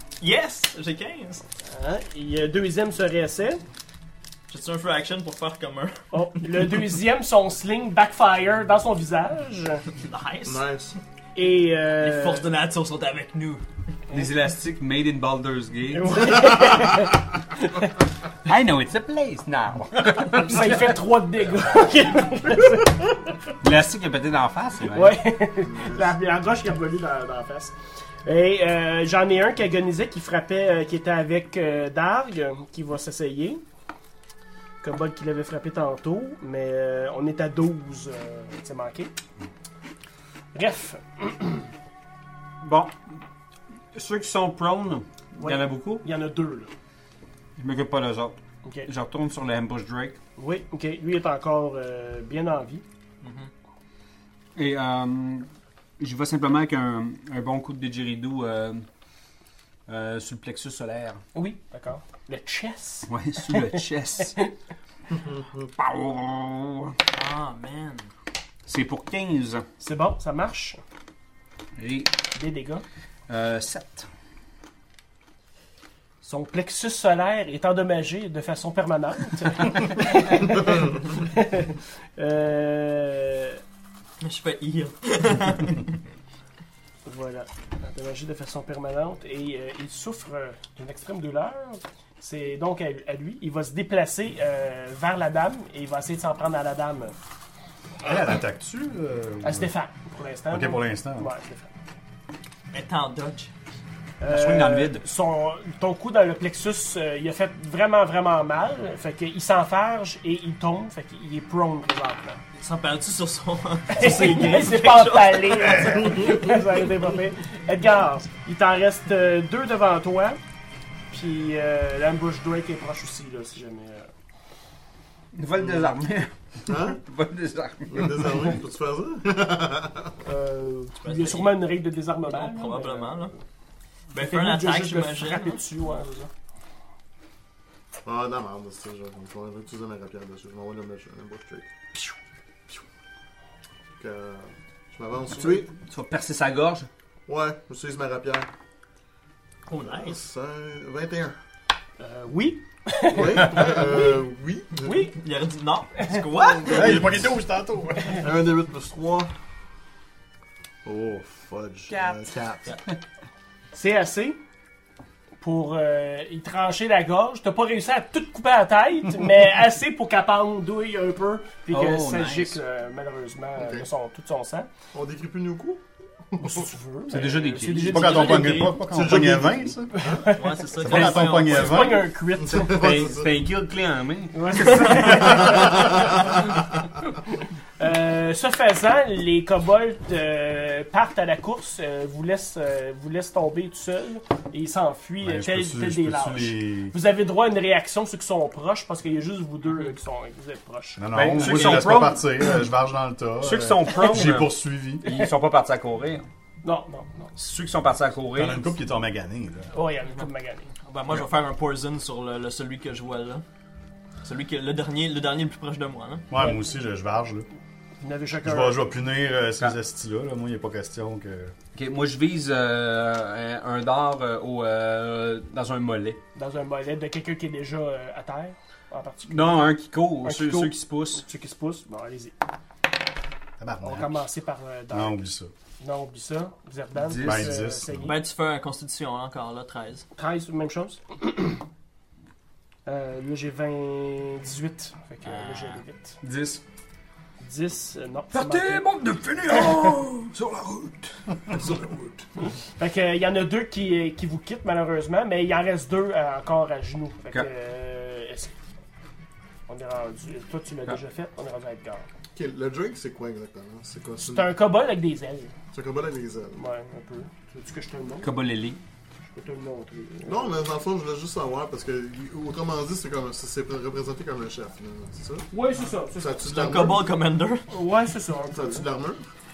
Yes! J'ai 15! Hein? Et, euh, deuxième se réessaie. J'ai-tu un free action pour faire comme un? Oh, le deuxième, son sling backfire dans son visage. Nice! Nice. Et. euh, Les forces de nature sont avec nous. Des élastiques made in Baldur's Gate. ouais, I know it's a place now. ça il fait 3 de dégâts. L'élastique a pété d'en face, c'est vrai. Ouais. la, la roche qui a volé dans, dans la face. Et euh, j'en ai un qui agonisait, qui frappait, euh, qui était avec euh, Darg, euh, qui va s'essayer. Cobalt qui l'avait frappé tantôt, mais euh, on est à 12. euh, C'est manqué. Bref. Bon. Ceux qui sont prone, il Ouais. y en a beaucoup. Il y en a deux, là. Je m'occupe pas d'eux autres. Ok. Je retourne sur le ambush Drake. Oui, ok. Lui est encore euh, bien en vie. Et euh, J'y vais simplement avec un, un bon coup de didgeridoo euh, euh, sur le plexus solaire. Oui, d'accord. Le chess. Ouais, sur le chest. Pow! Ah, man. C'est pour 15 C'est bon, ça marche. et Des dégâts. euh, 7. Son plexus solaire est endommagé de façon permanente. euh, Je fais heal. voilà. Endommagé de façon permanente et euh, il souffre euh, d'une extrême douleur. C'est donc à, à lui. Il va se déplacer euh, vers la dame et il va essayer de s'en prendre à la dame. Elle, elle attaque-tu euh, Ah, À Stéphane, pour l'instant. Ok, pour l'instant. Ouais, Stéphane. Être en dodge. Euh, swing dans le vide. Son, ton coup dans le plexus, euh, il a fait vraiment, vraiment mal. Fait qu'il s'enfarge et il tombe. Fait qu'il est prone présentement. Il s'en parle-tu sur son. Il sur ses griffes? s'est pas empalé. Ça a été pas pire. Edgar, il t'en reste euh, deux devant toi. Puis euh, l'ambush Drake est proche aussi, là, si jamais. euh. Vol des armées. Hein? Vol des armées. Désarmé, peux-tu faire ça? Euh, il y a sûrement une règle de désarmement. là, Bon, mais, probablement, là. euh, Ben, fais fais-nous un juste attaque, de frapper j'imagine. dessus, ouais, c'est ça. Ah, de la merde, c'est ça. Je je vais utiliser ma rapière dessus. Je m'envoie le mèche, un bout de trick. Piou, piou. Fait que, euh, je m'avance. Oui. Tu vas percer sa gorge. Ouais, j'utilise ma rapière. Oh, nice. C'est un 21. Euh, oui, Oui. euh, oui. oui. Il aurait dit non. C'est quoi? Hey, j'ai pas les 12 tantôt. Un des 8 plus 3. Oh, fudge. Euh, Quatre. 4. C'est assez pour euh, y trancher la gorge. T'as pas réussi à tout couper la tête, mais assez pour qu'elle pendouille un peu. Puis que Oh, ça nice. gicle, euh, malheureusement, Ok. de son, tout son sang. On décrit plus nos coups? Si tu veux. C'est mais déjà des c'est kills. déjà Pas des quand on pogne kills. pas, pas quand C'est on le pogne jeu à des 20, ça. Ouais, c'est ça. C'est Comme pas si quand on- on pogne à Tu pognes 20. un crit. C'est c'est un kill ben, clé en main. Ouais, c'est ça. Euh, ce faisant, les kobolds euh, partent à la course, euh, vous, laissent, euh, vous laissent tomber tout seul et ils s'enfuient euh, Ben, je tel, peux-tu- tel je des peux-tu lâches. les- Vous avez droit à une réaction, ceux qui sont proches, parce qu'il y a juste vous deux là, qui, sont, vous êtes proches. Non, non, Ben, moi, ceux je qui les sont laisse prone- pas partir. euh, Je marche dans le tas. Ceux qui euh, sont prone, J'ai poursuivi. ils sont pas partis à courir. Non, non, non. Ceux qui sont partis à Il y en courir. a une couple qui est en magané, là. Oh, il y a une coupe maganée. Ben, moi, je vais faire un poison sur le, le- celui que je vois là. Celui qui est le dernier, le dernier le plus proche de moi. Là. Ouais, moi aussi, je, je varge, là. Vous en avez Je chacun. vais, je vais punir euh, ces Ah. astis-là, là. Moi, il n'y a pas question que. Ok, moi, je vise euh, un, un dard euh, au, euh, dans un mollet. dans un mollet de quelqu'un qui est déjà euh, à terre, en particulier. Non, un qui court, Un ceux, qui court. ceux qui se poussent. Ceux qui se poussent, bon, allez-y. On va Tabarnak. commencer par euh, Dark. Non, oublie ça. Non, oublie ça. Vous êtes dans Dix. Ben, euh, dix. saigné. Ben, tu fais un constitution hein, encore là, 13. 13, même chose. Euh, là, j'ai 20... 18. Fait que là, j'ai Ah. 8. 10. 10, euh, non. c'est Partez, manqué. bande de fainéants! Sur la route! Sur la route. Fait que, euh, il y en a deux qui, qui vous quittent, malheureusement, mais il en reste deux euh, encore à genoux. Fait que, Ok. euh, est-ce- On est rendu... Toi, tu l'as Ah. Ok. déjà fait. On est rendu à Edgar. Ok, le drink, c'est quoi exactement? C'est quoi? C'est un kobold avec des ailes. C'est un combat avec les ailes. Ouais, un peu. Tu veux que je te le montre? Cobolelli. Je peux te le montrer. Non, mais dans le fond, je voulais juste savoir parce que, autrement dit, c'est comme, c'est- c'est représenté comme un chef, là, c'est ça? Ouais, c'est ça. c'est Ça ça. a-tu de Un l'armure? Cobalt Commander. Ouais, c'est ça. un Ça peu. a-tu de l'armure?